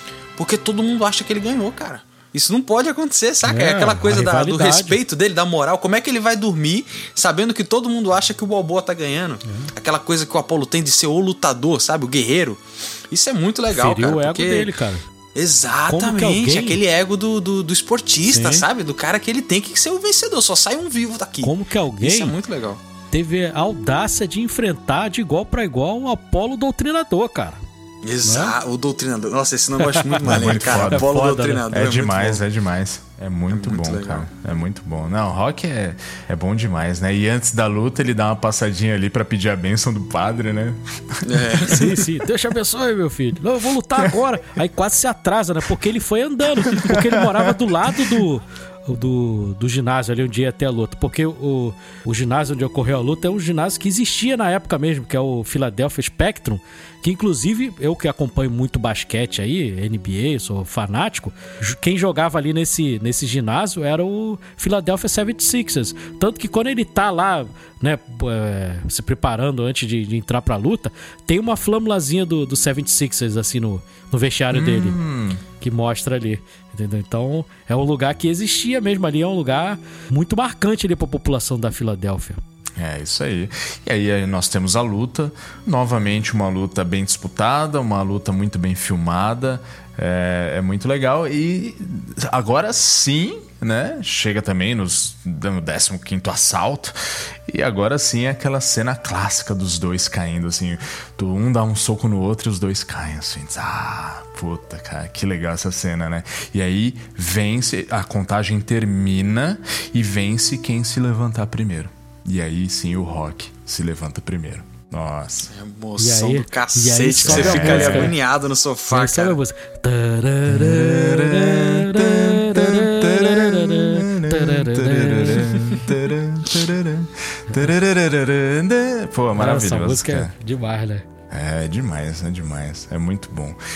porque todo mundo acha que ele ganhou, cara. Isso não pode acontecer, saca? É, É, aquela coisa da- do respeito dele, da moral. Como é que ele vai dormir sabendo que todo mundo acha que o Balboa tá ganhando? É. Aquela coisa que o Apolo tem de ser o lutador, sabe? O guerreiro. Isso é muito legal, Feriu cara. o ego porque- dele, cara. Exatamente. Alguém- Aquele ego do, do, do esportista, Sim. sabe? Do cara que ele tem que ser o vencedor. Só sai um vivo daqui. Como que alguém Isso é muito legal. teve a audácia de enfrentar de igual pra igual um Apolo doutrinador, cara. Exato. O doutrinador. Nossa, esse não eu acho muito maneiro, muito cara. foda. Apolo É foda, né? doutrinador. É, muito demais, bom. é demais. É muito, É muito bom, legal. cara. É muito bom. Não, rock é, é bom demais, né? E antes da luta, ele dá uma passadinha ali pra pedir a bênção do padre, né? É. Sim, sim. Deus te abençoe, meu filho. Não, eu vou lutar agora. Aí quase se atrasa, né? Porque ele foi andando. Porque ele morava do lado do. Do, do ginásio ali onde ia até a luta. Porque o, o ginásio onde ocorreu a luta é um ginásio que existia na época mesmo, que é o Philadelphia Spectrum. Que inclusive, eu que acompanho muito basquete aí, NBA, sou fanático, quem jogava ali nesse, nesse ginásio era o Philadelphia 76ers. Tanto que quando ele tá lá, né, é, se preparando antes de, de entrar pra luta, tem uma flâmulazinha do, do 76ers assim no, no vestiário dele, que mostra ali. Entendeu? Então é um lugar que existia mesmo ali, é um lugar muito marcante ali pra população da Filadélfia. É isso aí. E aí nós temos a luta, novamente uma luta bem disputada, uma luta muito bem filmada, é, é muito legal. E agora sim, né? Chega também nos, no 15 assalto. E agora sim é aquela cena clássica dos dois caindo, assim. Um dá um soco no outro e os dois caem, assim. Ah, puta, cara, que legal essa cena, né? E aí vence, a contagem termina e vence quem se levantar primeiro. E aí sim o Rock se levanta primeiro. Nossa. É emoção aí- do e aí cacete que você fica ali agoniado no sofá, a cara. Pô, maravilhoso. Essa música cara. é demais, né? É demais, é demais. É muito bom.